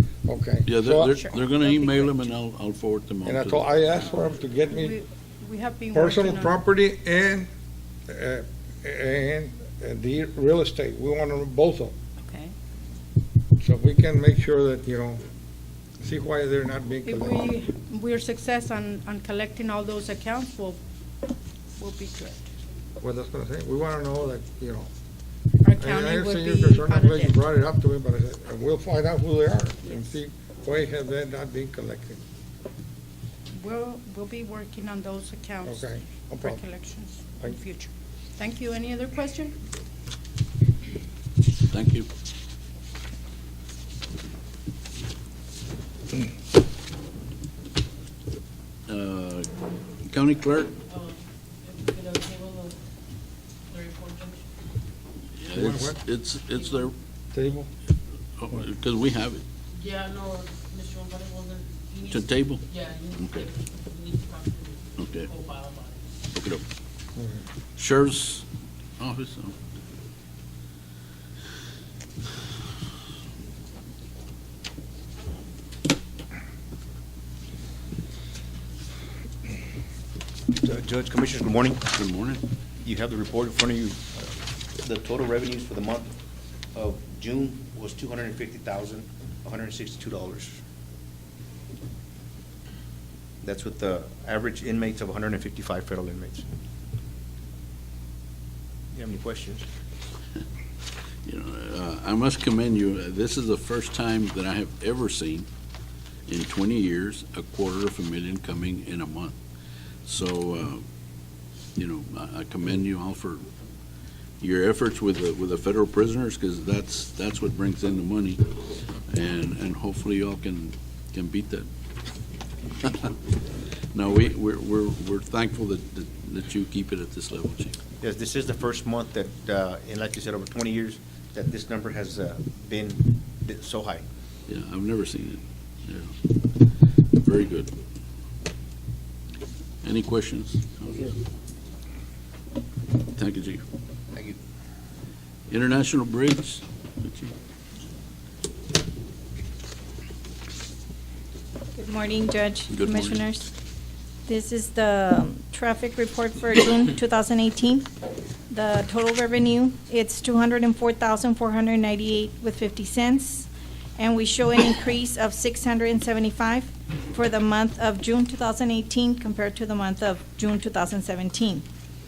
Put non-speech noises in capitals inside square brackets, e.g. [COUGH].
Okay. Yeah, So I- they're, Sure. they're, they're gonna That'd be email great. them and I'll, I'll forward them on And I to told, them. I asked for them to get me We we have been working personal on- property and, uh, and uh, the real estate. We want them both of them. Okay. So we can make sure that, you know, see why they're not being If collected. we, we're success on, on collecting all those accounts, we'll, we'll be good. Well, that's what I'm saying, we want to know that, you know. I- Our I county will understand be your concern, I'm glad you audited. brought it up to me, but I said, and we'll find out who they are and see why have they not been collected, We'll, we'll be working on those accounts okay? No for problem. collections in Thank you. future. Thank you. Any other question? Thank you. Uh, County Clerk? It's, what? it's, it's there, oh, Table? because we have it, Yeah, no, Mr. Romano wasn't. he needs- to table, Yeah, he needs to, Okay. he needs to talk to the okay, co-file about it. look it up. Sheriff's Office, oh. Ju- Uh, Judge, Commissioners, good morning. good morning. You have the report in front of you. Uh, The total revenues for the month of June was two hundred and fifty thousand, one hundred and sixty-two dollars. That's with the average inmates of one hundred and fifty-five federal inmates. You have any questions? You know, uh, I must commend you. Uh, This is the first time that I have ever seen in 20 years a quarter of a million coming in a month. So, uh, you know, I- I commend you all for your efforts with the, with the federal prisoners because that's, that's what brings in the money. And, and hopefully y'all can, can beat that. [LAUGHS] No, we, we're, we're we're thankful that, that- that you keep it at this level, Chief. Yes, this is the first month that, uh, and like you said, over twenty years, that this number has uh, been been so high. Yeah, I've never seen it. Yeah. Very good. Any questions? Thank you, Chief. Thank you. International Bridge? Chief. Good morning, Judge, Good morning. Commissioners. This is the um, traffic report for [COUGHS] June 2018. The total revenue, it's 204,498 with 50 cents, and we show an increase of 675 for the month of June 2018 compared to the month of June 2017.